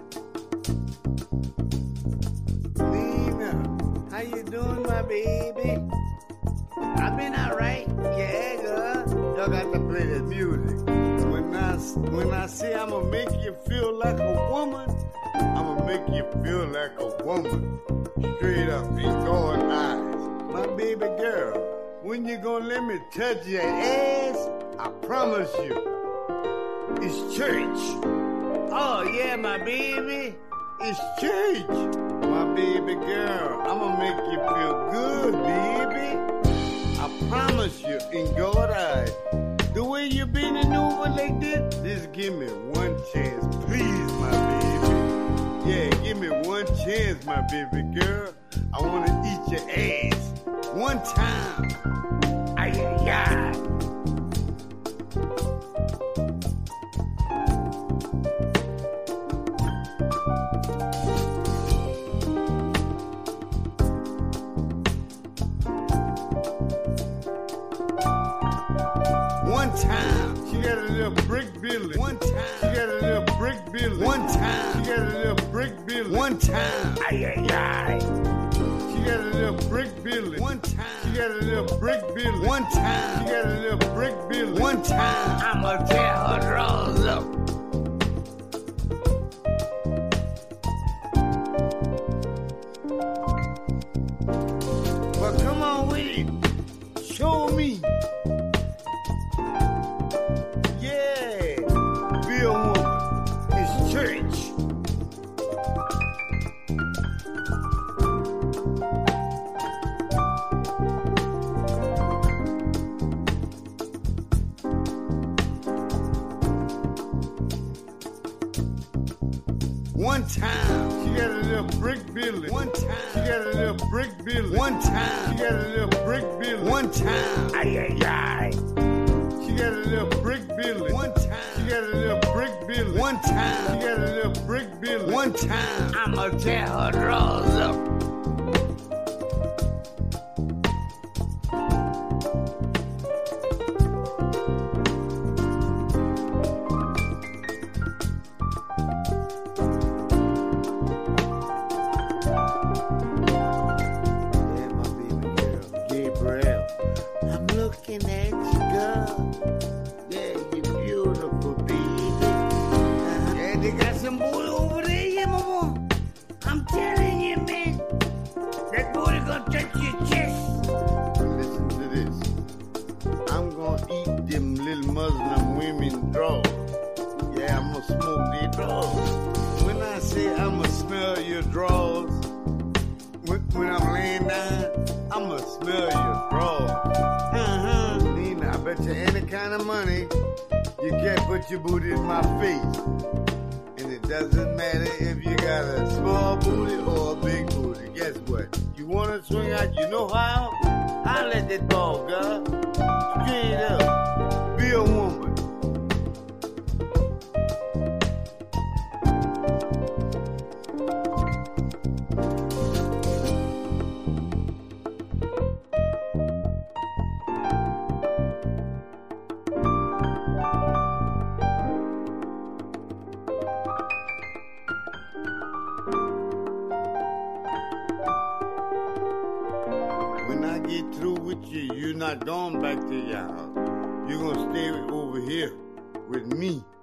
Lena, how you doing, my baby? I've been alright. Yeah, girl. Y'all got to play the music. When I when I say I'ma make you feel like a woman, I'ma make you feel like a woman. Straight up and going eyes. My baby girl, when you gonna let me touch your ass? I promise you. It's church. Oh yeah, my baby. It's church. My baby girl, I'ma make you feel good, baby. I promise you, in God eyes. The way you been and over like this, just give me one chance, please, my baby. Yeah, give me one chance, my baby girl. I wanna eat your ass one time. Ay, ay, ay. One time, she got a little brick building. One time, she got a little brick building. One time, she got a little brick building. One time, ay ay ay. She got a little brick building. One time, she got a little brick building. One time, she got a little brick building. One time, I'ma tear her drawers up. Well, come on with it. Show me. Yeah, be a woman. It's church. One time, she got a little brick building. One time, she got a little brick building. One time, she got a little brick building. One time, ay ay ay. She got a little brick building. One time, she got a little brick building. One time, she got a little brick building. One time, I'ma tear her drawers up. Gabriel. I'm looking at you, girl. Yeah, you're beautiful, baby. Yeah, they got some boy over there, yeah, my boy. I'm telling you, man. That boy gonna touch your chest. Listen to this. I'm gonna eat draw. Yeah, I'ma smoke their draws. When I say I'ma smell your draws, when, when I'm laying down, I'ma smell your draws. Uh huh. Nina, I bet you any kind of money you can't put your booty in my face. And it doesn't matter if you got a small booty or a big booty. Guess what? You wanna swing out, you know how? I let that ball go. Get it up. Be a woman. When I get through with you, you're not going back to your house. You're gonna stay over here with me,